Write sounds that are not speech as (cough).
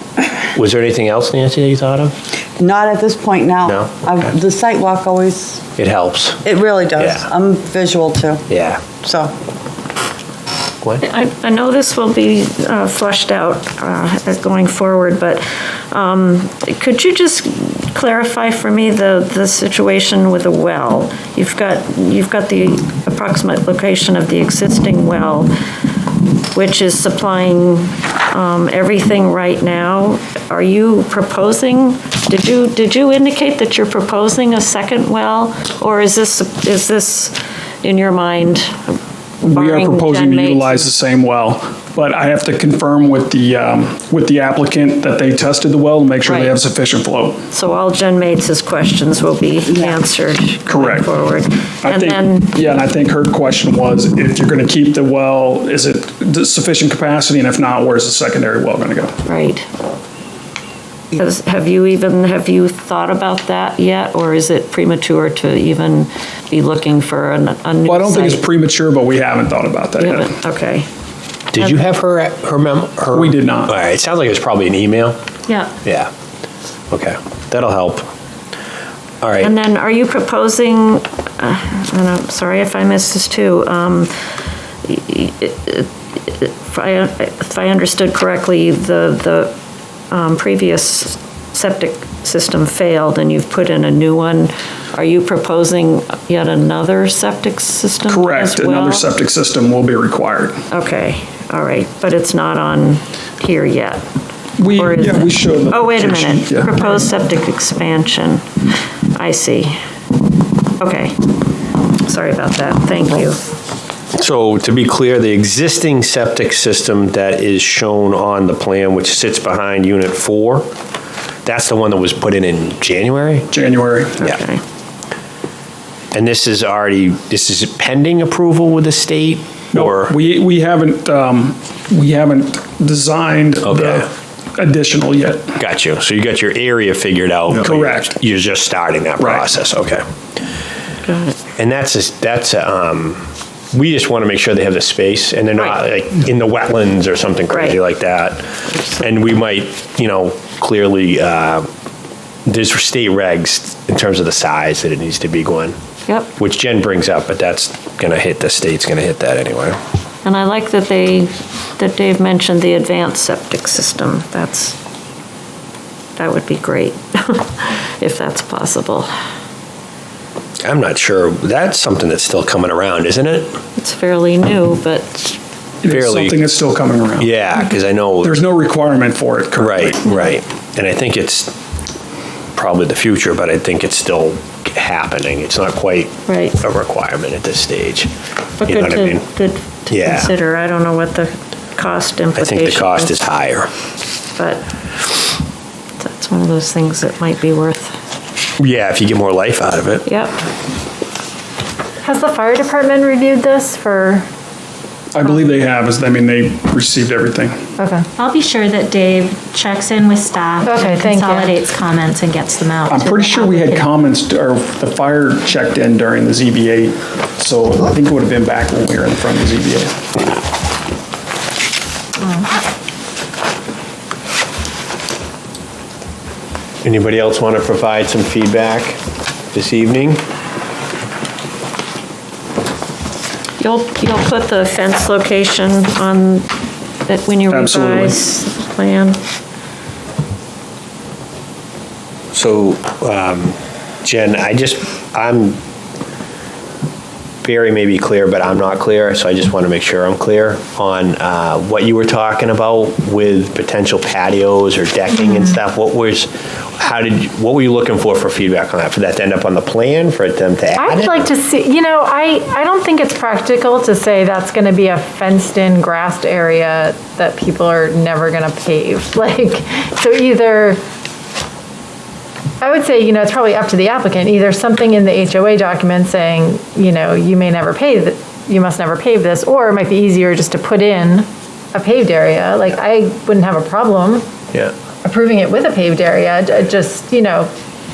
Was there anything else, Nancy, that you thought of? Not at this point now. No? I've- Okay. The site walk always, It helps. it really does. Yeah. I'm visual too, Yeah. so. What? I, I know this will be uh, fleshed out uh, as going forward, but um, could you just clarify for me the, the situation with the well? You've got, you've got the approximate location of the existing well, which is supplying um, everything right now. Are you proposing, did you, did you indicate that you're proposing a second well? Or is this, is this, in your mind, We are barring proposing Gen to Mates? utilize the same well, but I have to confirm with the, um, with the applicant that they tested the well and make sure they Right. have sufficient flow. So all Jen Mates' questions will be answered going Correct. forward. I And think, then, yeah, and I think her question was, if you're going to keep the well, is it the sufficient capacity? And if not, where's the secondary well going to go? right. Has- Have you even, have you thought about that yet? Or is it premature to even be looking for an- a new site? Well, I don't think it's premature, but we haven't thought about that You yet. haven't? Okay, Did you have her, her memo? her- We did not. All right, it sounds like it was probably an email. yeah. Yeah. Okay, that'll help. All right. And then are you proposing, uh, and I'm sorry if I missed this too, um, y- y- if I if I understood correctly, the, the um, previous septic system failed and you've put in a new one. Are you proposing yet another septic system as well? Correct, another septic system will be required. Okay, all right, but it's not on here yet? We, Or is yeah, we it? showed. the Oh, wait a location, minute. yeah. Proposed septic expansion. I see. Okay. Sorry about that. Thank you. So to be clear, the existing septic system that is shown on the plan, which sits behind Unit 4, that's the one that was put in in January? January. Yeah. Okay. And this is already, this is pending approval with the state? No, or- we, we haven't, um, we haven't designed Okay. the additional yet. Got you. So you got your area figured out. but you're- Correct. You're just starting that Right. process, okay. Got it. And that's, just- that's, um, we just want to make sure they have the space and they're not Right. like in the wetlands or something crazy Right. like that. And we might, you know, clearly, uh, there's state regs in terms of the size that it needs to be going, Yep. which Jen brings up, but that's going to hit, the state's going to hit that anyway. And I like that they, that Dave mentioned the advanced septic system. That's, that would be great, (laughs) if that's possible. I'm not sure. That's something that's still coming around, isn't it? It's fairly new, but, It is Fairly- something that's still coming around. Yeah, because I know. There's no requirement for it currently. Right, right. And I think it's probably the future, but I think it's still happening. It's not quite Right. a requirement at this stage. but You know good what I mean? to, good to Yeah. consider. I don't know what the cost I implication think the cost is higher. but that's one of those things that might be worth, Yeah, if you get more life out of it. yep. Has the fire department reviewed this for, I believe they have, is, I mean, they received everything. okay. I'll be sure that Dave checks in with staff. Okay, and thank you. Consolidates comments and gets them out. I'm to pretty the sure we had applicant. comments, or the fire checked in during the ZBA, so I think it would have been back when we were in front of the ZBA. Anybody else want to provide some feedback this evening? You'll, you'll put the fence location on, that when you Absolutely. revise the plan? So, um, Jen, I just, I'm, Barry may be clear, but I'm not clear, so I just want to make sure I'm clear on uh, what you were talking about with potential patios or decking and stuff. What was, how did, you- what were you looking for for feedback on that? For that to end up on the plan, for them to add I'd it? like to see, you know, I, I don't think it's practical to say that's going to be a fenced-in, grassed area that people are never going to pave. (laughs) Like, so either, I would say, you know, it's probably up to the applicant, either something in the HOA document saying, you know, you may never pave, th- you must never pave this, or it might be easier just to put in a paved area. Like, I wouldn't have a problem Yeah, approving it with a paved area, it just, you know,